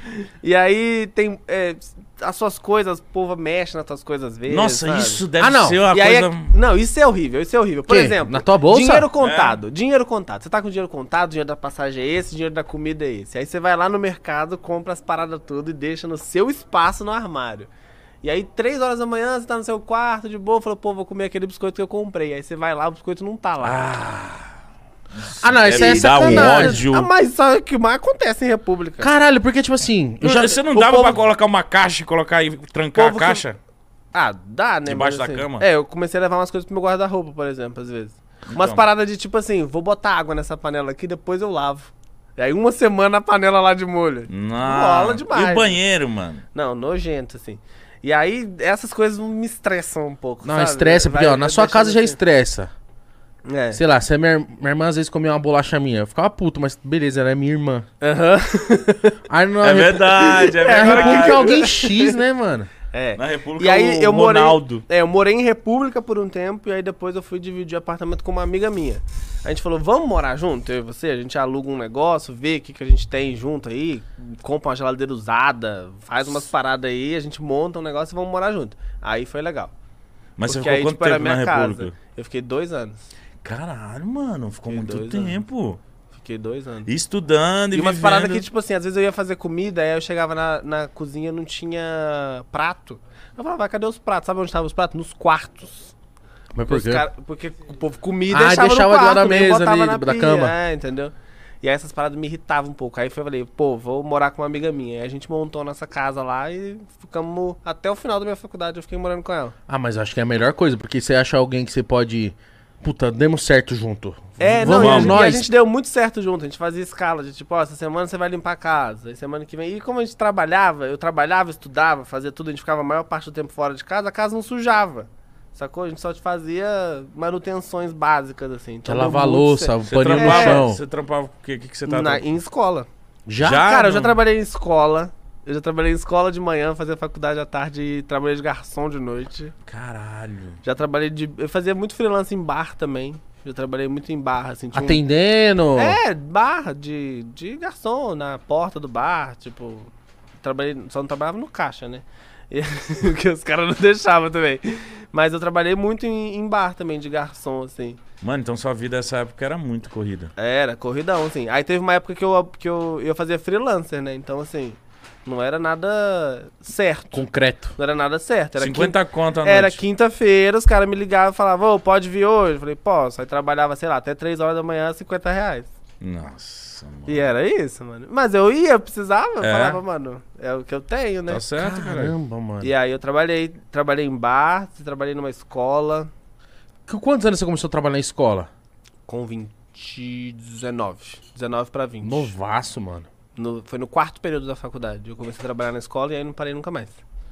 E aí tem... é, as suas coisas, o povo mexe nas suas coisas às vezes, Nossa, sabe? isso deve Ah, não. ser uma E aí é- coisa... É. Não, isso é horrível, isso é horrível. Por Quê? exemplo, Na tua bolsa? dinheiro contado, dinheiro contado. Você tá com dinheiro contado, dinheiro da passagem é esse, dinheiro da comida é esse. Aí você vai lá no mercado, compra as paradas tudo e deixa no seu espaço no armário. E aí, três horas da manhã, você tá no seu quarto de boa, falou, pô, vou comer aquele biscoito que eu comprei. Aí você vai lá, o biscoito não tá lá. Ah, não, isso Deve é dar um sacanagem. ódio. Ah, mas sabe o que mais acontece em república? Caralho, porque, tipo assim, eu já, Você não o dava povo- pra colocar uma caixa e colocar e trancar povo a que- caixa? Ah, dá, né? Debaixo mas, da cama? É, eu comecei a levar umas coisas pro meu guarda-roupa, por exemplo, às vezes. Umas Então. paradas de tipo assim, vou botar água nessa panela aqui, depois eu lavo. E aí uma semana a panela lá de molho. Hum. Não. Rola demais. E o banheiro, mano? Não, nojento, assim. E aí essas coisas me estressam um pouco, Não, sabe? estressa, porque, Vai- ó, na vai sua deixando casa já assim. estressa. É. Sei lá, se a minha, minha irmã às vezes comia uma bolacha minha, eu ficava puto, mas beleza, ela é minha irmã. Aham. Aí na É Repu- verdade, é É, a República verdade. é alguém X, né, mano? É. Na República E aí o eu morei, Ronaldo. é, eu morei em República por um tempo e aí depois eu fui dividir apartamento com uma amiga minha. A gente falou, vamos morar junto, eu e você? A gente aluga um negócio, vê o que, que a gente tem junto aí, compra uma geladeira usada, faz umas paradas aí, a gente monta um negócio e vamos morar junto. Aí foi legal. Mas você Porque ficou aí, quanto tipo, era a tempo na minha República? casa. Eu fiquei dois anos. Caralho, mano, ficou Fiquei muito dois anos. tempo. Fiquei dois anos. Estudando e, E umas vivendo. paradas que, tipo assim, às vezes eu ia fazer comida, aí eu chegava na, na cozinha e não tinha prato. Eu falava, "Ah, cadê os pratos? Sabe onde estavam os pratos? Nos quartos. Mas por Os quê? cara- porque o povo comia e Ah, deixava, deixava no de lá quarto, na nem mesa botava ali, na da pia, cama. É, entendeu? E aí essas paradas me irritavam um pouco. Aí eu falei, pô, vou morar com uma amiga minha. Aí a gente montou a nossa casa lá e ficamos... Até o final da minha faculdade eu fiquei morando com ela. Ah, mas eu acho que é a melhor coisa, porque você acha alguém que você pode. Puta, demos certo junto. É, não, Vamos e a, gente, e a nós. gente deu muito certo junto. A gente fazia escala de tipo, ó, essa semana você vai limpar a casa, aí semana que vem. E como a gente trabalhava, eu trabalhava, estudava, fazia tudo, a gente ficava a maior parte do tempo fora de casa, a casa não sujava. Sacou? A gente só fazia manutenções básicas, assim. Já Então deu é lavar muito louça, certo. Você paninho no trampava, chão. Você trampava com o quê? O que, que você tava Na- em escola. Já? Já? Ah, Cara, eu já não. trabalhei em escola. Eu já trabalhei em escola de manhã, fazia faculdade à tarde e trabalhei de garçom de noite. Caralho. Já trabalhei de. Eu fazia muito freelance em bar também. Eu trabalhei muito em bar, assim. tinha um- Atendendo. É, barra de, de garçom na porta do bar, tipo. Trabalhei, só não trabalhava no caixa, né? E- Porque os caras não deixavam também. Mas eu trabalhei muito em, em bar também, de garçom, assim. Mano, então sua vida nessa época era muito corrida. Era, corridão, assim. Aí teve uma época que eu, que eu, eu fazia freelancer, né? Então, assim, não era nada certo. Concreto. Não era nada certo. Era 50 conto à noite. era quinta-feira, os caras me ligavam e falavam, ô, pode vir hoje? Eu falei, posso. Aí trabalhava, sei lá, até 3 horas da manhã, 50 reais. Nossa, mano. E era isso, mano. Mas eu ia, eu precisava, eu É. falava, mano, é o que eu tenho, né? Tá certo, cara. Caramba, mano. E aí eu trabalhei, trabalhei em bar, trabalhei numa escola Que- Quantos anos você começou a trabalhar na escola? com 20, 19, 19 pra 20. Novaço, mano. No- foi no quarto período da faculdade, eu comecei a trabalhar na escola e aí não parei nunca mais.